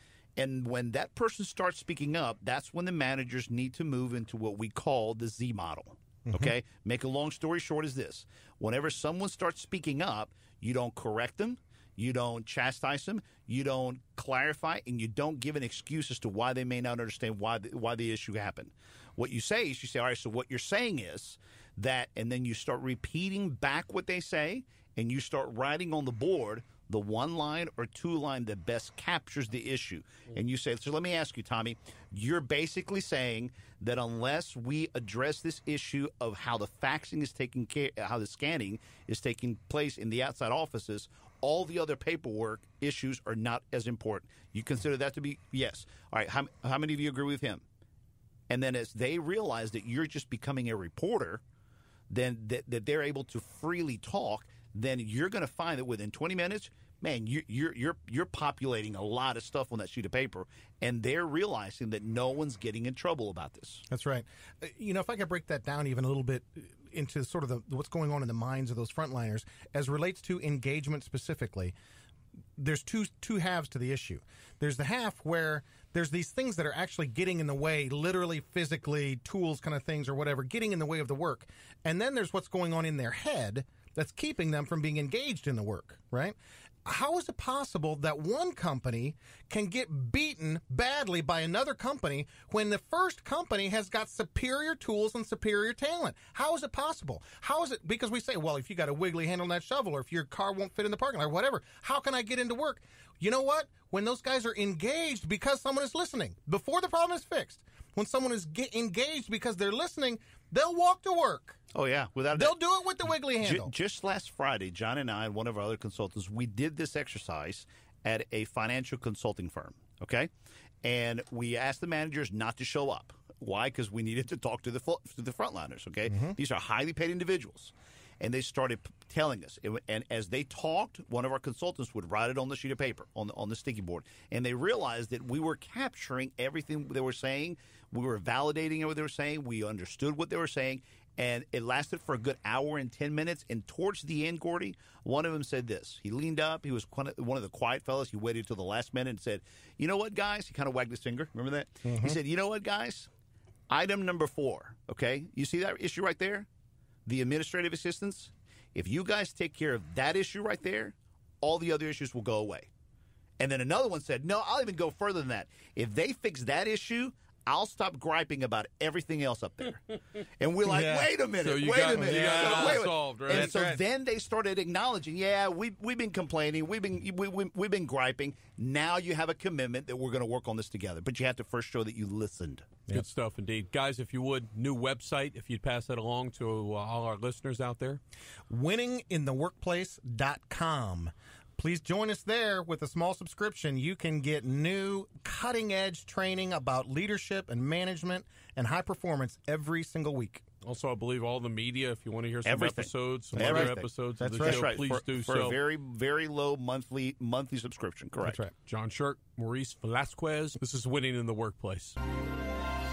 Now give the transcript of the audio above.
And when that person starts speaking up, that's when the managers need to move into what we call the Z model. Mm-hmm. Okay? Make a long story short is this. Whenever someone starts speaking up, you don't correct them, you don't chastise them, you don't clarify, and you don't give an excuse as to why they may not understand why the, why the issue happened. What you say is you say, all right, so what you're saying is that, and then you start repeating back what they say, and you start writing on the board the one line or two line that best captures the issue. Mm. And you say, so let me ask you, Tommy, you're basically saying that unless we address this issue of how the faxing is taking care, how the scanning is taking place in the outside offices, all the other paperwork issues are not as important. You consider that to be yes. All right. How, how many of you agree with him? And then as they realize that you're just becoming a reporter, then that, that they're able to freely talk, then you're going to find that within 20 minutes, man, you, you're you're you're populating a lot of stuff on that sheet of paper, and they're realizing that no one's getting in trouble about this. That's right. Uh, You know, if I could break that down even a little bit into sort of the, what's going on in the minds of those frontliners as relates to engagement specifically, there's two two halves to the issue. There's the half where there's these things that are actually getting in the way, literally, physically, tools kind of things or whatever, getting in the way of the work. And then there's what's going on in their head that's keeping them from being engaged in the work, right? How is it possible that one company can get beaten badly by another company when the first company has got superior tools and superior talent? How is it possible? How is it? Because we say, well, if you got a wiggly handle on that shovel or if your car won't fit in the parking lot or whatever, how can I get into work? You know what? When those guys are engaged because someone is listening before the problem is fixed, when someone is get engaged because they're listening, they'll walk to work. Oh yeah, without They'll do it with the wiggly handle. just last Friday, John and I and one of our other consultants, we did this exercise at a financial consulting firm. Okay, and we asked the managers not to show up. Why? Because we needed to talk to the fu- to the frontliners. Okay, mm-hmm. these are highly paid individuals, and they started telling us. And- And as they talked, one of our consultants would write it on the sheet of paper on the, on the sticky board, and they realized that we were capturing everything they were saying. We were validating what they were saying. We understood what they were saying. and it lasted for a good hour and 10 minutes. And towards the end, Gordy, one of them said this. He leaned up. He was one of the quiet fellas. He waited till the last minute and said, You know what, guys? He kind of wagged his finger. Remember that? Mm-hmm. He said, You know what, guys? Item number four, okay? You see that issue right there? The administrative assistance? If you guys take care of that issue right there, all the other issues will go away. And then another one said, No, I'll even go further than that. If they fix that issue, I'll stop griping about everything else up there. And we're like, Yeah. wait a minute, So wait got- a minute. you got it So all wait solved, right? And That's so right. then they started acknowledging, yeah, we, we've been complaining, we've been we, we, we've been griping. Now you have a commitment that we're going to work on this together. But you have to first show that you listened. Good stuff indeed. Guys, if you would, new website, if you'd pass that along to uh, all our listeners out there. winningintheworkplace.com. Please join us there with a small subscription. You can get new cutting edge training about leadership and management and high performance every single week. Also, I believe all the media, if you want to hear some Everything. episodes, some other episodes That's of the right. show, That's right. please for, do for so. a very very low monthly monthly subscription. Correct. That's right. John Shirk, Maurice Velasquez. This is Winning in the Workplace.